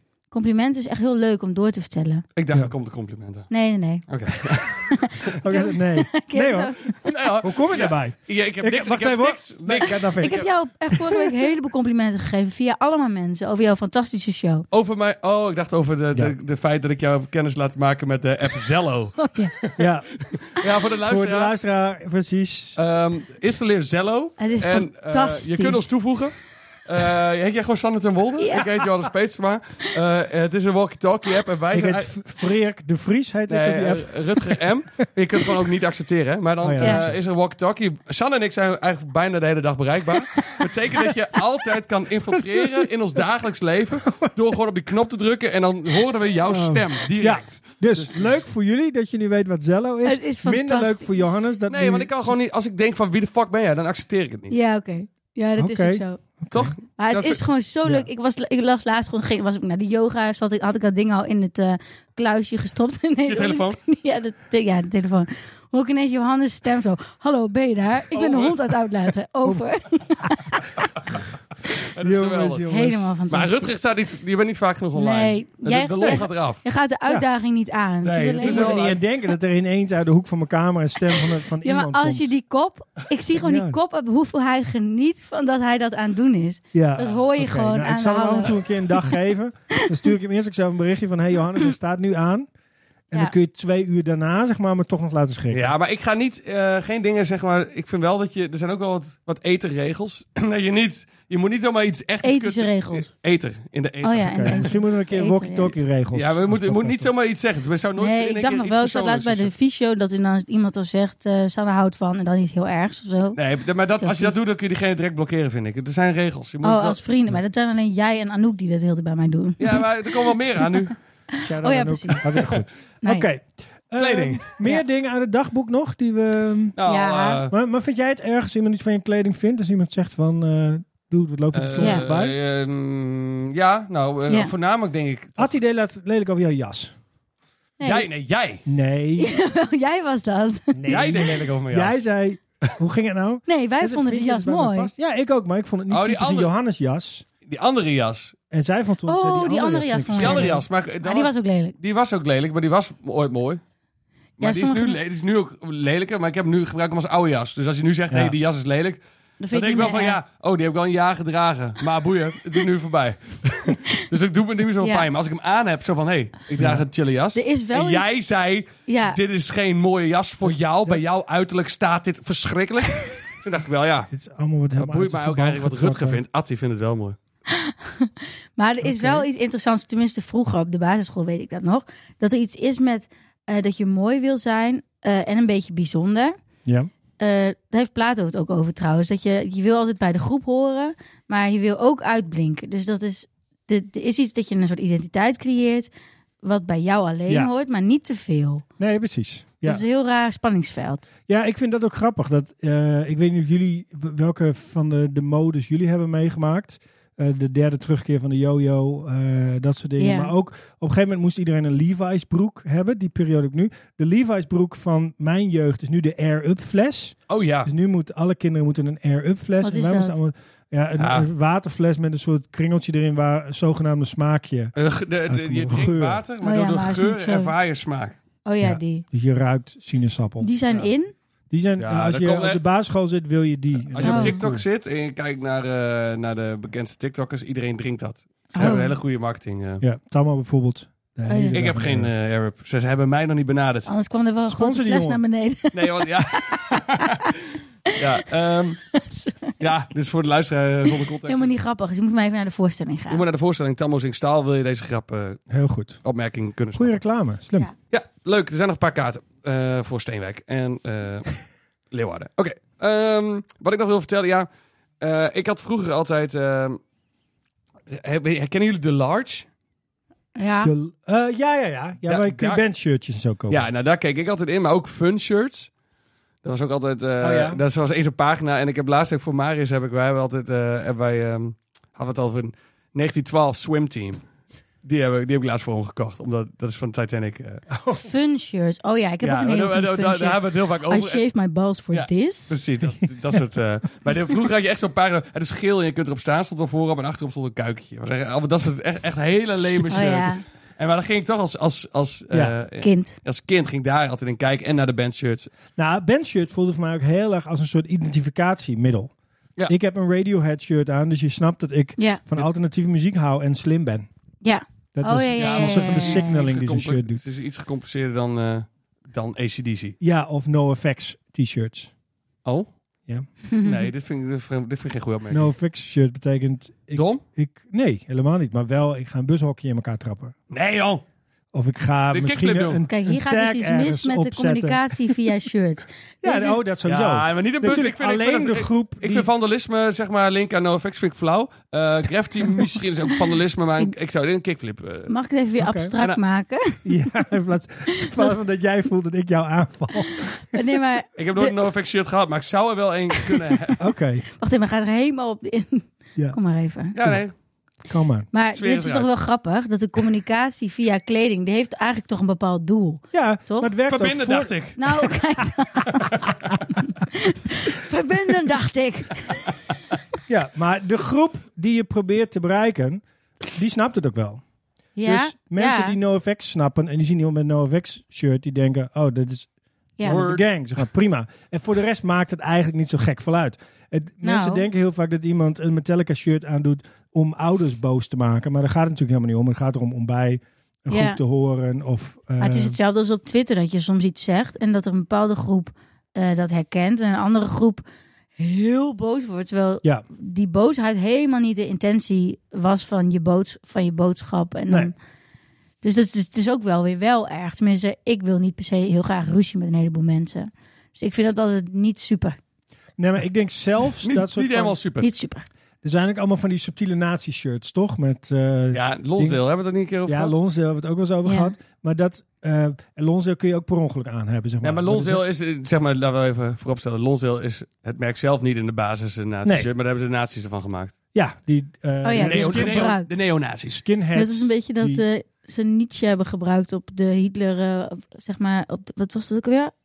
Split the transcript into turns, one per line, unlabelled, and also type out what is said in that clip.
Complimenten is echt heel leuk om door te vertellen.
Ik dacht,
Ja.
er komt de complimenten.
Nee, nee, nee.
Oké.
Oké, nee. Nee hoor.
Nee, hoor.
Hoe kom je
Ja.
daarbij?
Ja, ik heb
Ik-
niks.
wacht
ik heb
even, hoor.
niks. niks.
Kijk, daar vind
Ik heb jou echt vorige week een heleboel complimenten gegeven via allemaal mensen over jouw fantastische show.
Over mij. Oh, ik dacht over de,
Ja.
de, de feit dat ik jou kennis laat maken met de app Zello.
Oh, ja.
Ja,
ja, voor de
voor de
luisteraar.
luisteraar, precies.
Ehm, installeer Zello.
Het is
en, eh,
fantastisch.
je kunt ons toevoegen. Eh, heet jij gewoon Sander ten Wolde?
Ja.
Ik heet Johannes Peetsma. Eh, het is een walkie-talkie app en wij
ik
zijn...
heet F- Freek de Vries, heet ik op
eh, Nee,
die app.
eh, Rutger M. Je kunt het gewoon ook niet accepteren. Hè? Maar dan
Oh ja, dat
eh, is er een walkie-talkie. Sanne en ik zijn eigenlijk bijna de hele dag bereikbaar. Betekent dat je altijd kan infiltreren in ons dagelijks leven. Door gewoon op die knop te drukken. En dan horen we
Oh.
jouw stem direct.
Dus leuk voor jullie dat je nu weet wat Zello is.
Het is
Minder leuk
fantastisch.
voor Johannes. Dat
Nee,
nu-
want ik kan gewoon niet... Als ik denk van wie de fuck ben jij, dan accepteer ik het niet.
Ja, oké. Ja, dat
Oké.
is ook zo.
Toch?
Maar het
Dat
is
is-
gewoon zo
Ja.
leuk. Ik, was, ik las laatst gewoon geen. Was ik naar de yoga? Zat ik, had ik dat ding al in het eh, kluisje gestopt? Nee,
Je telefoon?
Ja, de, te- ja, de telefoon. Hoor ik ineens Johannes' stem zo. Hallo, ben je daar? Ik ben de
Over.
hond aan het uitlaten.
Oh,
Over.
Dat is
Jongens,
geweldig.
jongens.
Helemaal fantastisch.
Maar Rutger staat niet... Je bent niet vaak genoeg online.
Nee,
De-
jij-
de, lol gaat eraf.
Je gaat de uitdaging niet aan. Het
Nee,
is
het
alleen
Ik moet
is
maar-
er
wel-
niet aan denken dat er ineens uit de hoek van mijn kamer een stem van, van
Ja, maar
iemand
als je
komt.
die kop... Ik zie gewoon
Ja.
die kop op hoeveel hij geniet van dat hij dat aan het doen is.
Ja.
dat hoor je
Oké,
gewoon
nou,
aan
Ik
de
zal hem af en
handen.
toe een keer een dag geven. Dan stuur ik hem eerst ook zelf een berichtje van... Hé hey Johannes, hij staat nu aan. En
Ja.
dan kun je twee uur daarna zeg maar me toch nog laten schrikken.
Ja, maar ik ga niet, eh, geen dingen zeg maar. Ik vind wel dat je, er zijn ook wel wat, wat etenregels. dat je niet, je moet niet zomaar iets echt.
Ethische
kutse-
regels.
Eter, in de eter.
Oh ja,
Oké,
en
Misschien moeten we een keer
eten,
walkie-talkie regels.
Ja, we moeten,
als
je moet niet
podcast
zomaar iets zeggen. We zou nooit in
nee,
één
ik dacht
keer
nog
iets
wel. Ik zat laatst bij
persoonlijks
de fysio dat er dan iemand dan zegt... eh Sanne houdt van en dan iets heel ergs of zo.
of zo. Nee, d- maar dat, als je dat doet, dan kun je diegene direct blokkeren, vind ik. Er zijn regels. Je moet
Oh,
wel-
als vrienden. Maar dat zijn alleen jij en Anouk die dat heel bij mij doen.
Ja, maar er komen wel meer aan nu.
doen. Shout-out
Oh ja,
aan Anouk.
precies.
Hartstikke goed.
Nee.
Oké. Eh,
Kleding.
meer
Ja.
dingen uit het dagboek nog die we... ehm,
Nou,
Ja.
eh,
Maar, maar vind jij het erg als iemand iets van je kleding vindt? Als iemand zegt van... eh Doe, wat lopen de
eh,
zon
Ja.
voorbij?
ehm, ja, nou, eh,
Ja.
voornamelijk denk ik.
Had hij laat lelijk over jouw jas?
Nee, oh,
Jij, nee, jij.
Nee.
jij was dat.
nee.
Jij deed lelijk over mijn jas.
Jij zei... Hoe ging het nou?
Nee, wij
Is het-
vonden
vind
die
je
jas
dat bij me
mooi.
past? Ja, ik ook, maar ik vond het niet
Oh, die
typisch een
andere-
Johannesjas.
Die andere jas.
En zij vond toen...
Oh,
zei,
die andere jas
vind ik
vond
Die
jij
andere
Nee.
jas. Maar, eh, dat
Maar Ah, die was ook lelijk.
Die was ook lelijk, maar die was ooit mooi. Maar
Ja,
die, is nu,
sommige-
le- die is nu ook lelijker, maar ik heb hem nu gebruikt hem als oude jas. Dus als je nu zegt,
Ja.
hey, die jas is lelijk,
Dat
dan
vind
denk ik
niet
wel van,
meer
ja, oh, die heb ik al een jaar gedragen. Maar boeien, het is nu voorbij. dus ik doe me niet meer zo
Ja.
pijn. Maar als ik hem aan heb, zo van, hey, ik draag een chille jas.
erg. Er is wel
En
iets-
jij zei,
Ja,
dit is geen mooie jas voor jou. Bij jou uiterlijk staat dit verschrikkelijk. Toen dacht ik wel, ja,
Het is allemaal wat
dat
helemaal uit
boeit
de
mij ook
verband
eigenlijk wat Rutger
getrokken.
vindt. Attie vindt het wel mooi.
Maar er is wel iets interessants, tenminste vroeger op de basisschool weet ik dat nog. Dat er iets is met eh, dat je mooi wil zijn eh, en een beetje bijzonder.
Ja.
Eh, daar heeft Plato het ook over trouwens. Dat je, je wil altijd bij de groep horen, maar je wil ook uitblinken. Dus dat is, er er is iets dat je een soort identiteit creëert, wat bij jou alleen
Ja.
hoort, maar niet te veel.
Nee, precies. Ja.
Dat is een heel raar spanningsveld.
Ja, ik vind dat ook grappig. Dat, eh, ik weet niet of jullie welke van de, de modes jullie hebben meegemaakt. Eh, de derde terugkeer van de yo-yo, eh, dat soort dingen.
Ja.
Maar ook op een gegeven moment moest iedereen een Levi's broek hebben. Die periode ook nu. De Levi's broek van mijn jeugd is nu de Air Up fles.
Oh ja.
Dus nu moeten alle kinderen moeten een Air Up fles.
Wat
En
is
wij moesten
dat?
allemaal- ja, een,
Ja.
een waterfles met een soort kringeltje erin waar een zogenaamde smaakje.
Eh, ge- de- de- je drinkt
Geur.
water, maar
Oh ja,
door de
maar het is niet
geur
zo.
ervaar je smaak.
Oh ja,
Ja.
die.
Dus je ruikt sinaasappel.
Die zijn
Ja.
in.
Die zijn,
Ja,
als
dat
je
komt
op de
echt-
basisschool zit, wil je die.
Als je op
Oh.
TikTok zit en je kijkt naar, eh, naar de bekendste TikTokkers, iedereen drinkt dat. Ze
Oh.
hebben hele goede marketing. eh.
Ja, Tamma bijvoorbeeld. De
ja.
hele
Ik
dag
Ik heb
een-
geen eh, Arab. Ze ze hebben mij nog niet benaderd.
Anders kwam er wel een grote
Sponsor die
fles naar
jongen.
beneden.
Nee, want ja. ja, ehm, ja, dus voor de luisteraar eh, zonder context.
Helemaal niet grappig. Dus je moet maar even naar de voorstelling
Doe
gaan.
maar naar de voorstelling Tammo Zing Staal. Wil je deze grap, eh,
Heel goed.
opmerking kunnen
Goeie
snappen?
reclame. Slim.
Ja.
Ja, leuk. Er zijn nog een paar kaarten eh, voor Steenwijk en eh, Leeuwarden. Oké, ehm, wat ik nog wil vertellen. Ja, eh, ik had vroeger altijd... ehm, he- herkennen jullie de large?
Ja.
De- eh, ja, ja, ja. Ja,
Ja,
wij kun je
daar-
bandshirtjes en zo kopen.
Ja, nou daar keek ik altijd in, maar ook fun shirts. Dat was ook altijd, eh
Oh ja?
dat was eens een pagina. En ik heb laatst ook voor Marius, heb ik, wij hebben altijd, eh, hebben wij, ehm, hadden we het al over een 1912 swimteam. Die heb, ik, die heb ik laatst voor hem gekocht, omdat dat is van Titanic. eh.
Fun shirts. Oh ja, ik heb
ja,
ook een hele
daar, daar-
goede fun
daar- daar
shirt.
hebben we het heel vaak
I
over.
shave my balls for
Ja.
this.
Precies, dat, dat soort. eh maar de, vroeger had je echt zo'n pagina. Het is geel en je kunt erop staan. Stond er voorop en achterop stond een kuikentje. Was echt, allemaal dat soort echt, echt hele lame
Oh
shirts.
ja,
En maar dan ging ik toch als, als, als,
Ja.
eh,
kind.
als kind ging ik daar altijd in kijken. En naar de bandshirts.
Nou, bandshirt voelde voor mij ook heel erg als een soort identificatiemiddel.
Ja.
Ik heb een Radiohead shirt aan, dus je snapt dat ik
Ja,
van alternatieve muziek hou en slim ben.
ja.
Dat
Oh,
was
ja, ja,
dat was
ja,
een soort van de
ja, ja, ja.
signaling die zo'n
Gecomple-
shirt doet.
Het is iets gecompliceerder dan, eh dan ACDC.
Ja, of No Effects t-shirts.
Oh?
Ja.
Mhm.
Nee, dit vind ik, dit vind, ik- dit vind ik geen goede opmerking.
No Effects shirt betekent Nou, ik,
Dom?
ik nee, helemaal niet, maar wel ik ga een bushokje in elkaar trappen.
Nee, joh.
Of ik ga
De
misschien
kickflip
een,
doen.
een
Kijk, hier gaat
tag
dus iets
ergens
mis met de
opzetten.
communicatie via shirts.
Ja,
Deze-
oh, dat sowieso.
Ja, maar niet een bus.
Natuurlijk,
Ik vind, ik
alleen
vind, dat-
de
ik-
groep.
Ik
die-
vind vandalisme, zeg maar, link aan NoFX, vind ik flauw. Eh Graffiti misschien is ook vandalisme, maar ik, ik zou dit een kickflip... eh,
Mag ik het even weer
Oké.
abstract
En, eh,
maken?
Ja, in plaats van dat jij voelt dat ik jou aanval.
Nee, maar
ik heb nooit
de-
een NoFX shirt gehad, maar ik zou er wel een kunnen hebben.
Oké,
wacht even, ga er helemaal op in.
Ja.
Kom maar even.
Ja, nee.
kom maar.
Maar
Sfeer
dit
is
is toch
eruit.
wel grappig, dat de communicatie via kleding, die heeft eigenlijk toch een bepaald doel.
Ja,
Toch?
maar het werkt
Verbinden,
ook voor...
dacht ik.
Nou, kijk dan. Verbinden, dacht ik.
Ja, maar de groep die je probeert te bereiken, die snapt het ook wel.
Ja,
Dus mensen
ja.
die NoFX snappen en die zien iemand met een NoFX-shirt, die denken, oh, dat is
Ja.
one of the gang. Ze gaan prima. En voor de rest maakt het eigenlijk niet zo gek veel uit. Het,
Nou.
Mensen denken heel vaak dat iemand een Metallica-shirt aandoet om ouders boos te maken. Maar daar gaat het natuurlijk helemaal niet om. Het gaat erom om bij een
Ja.
groep te horen of... eh,
Maar het is hetzelfde als op Twitter dat je soms iets zegt en dat er een bepaalde groep eh, dat herkent en een andere groep heel boos wordt. Terwijl
Ja.
die boosheid helemaal niet de intentie was van je, boods van je boodschap. En dan,
Nee.
Dus dat is, het is ook wel weer wel erg. Tenminste, ik wil niet per se heel graag ruzie met een heleboel mensen. Dus ik vind dat altijd niet super.
Nee, maar ik denk zelfs
Niet,
dat
niet
soort van...
helemaal super.
Niet super.
Er zijn ook allemaal van die subtiele nazi-shirts, toch? Met, eh, ja,
Ja, Lonsdale, hebben we het er niet een keer over gehad?
Lonsdale hebben we het ook wel eens over
Ja.
gehad. Maar dat, eh, en Lonsdale kun je ook per ongeluk aan hebben, zeg maar.
Nee, maar
Dat is-
Lonsdale is, eh, zeg maar, laten we even vooropstellen. Lonsdale is het merk zelf niet in de basis een nazi
Nee.
shirt, maar daar hebben ze nazi's ervan gemaakt.
Ja, die... eh,
Oh ja,
de
die is
neo, de,
skin-
gebruikt.
neo, de neonazi's.
skinheads.
dat is een beetje dat
die-
eh, ze Nietzsche hebben gebruikt op de Hitler, eh, op- zeg maar, op de- wat was dat ook weer?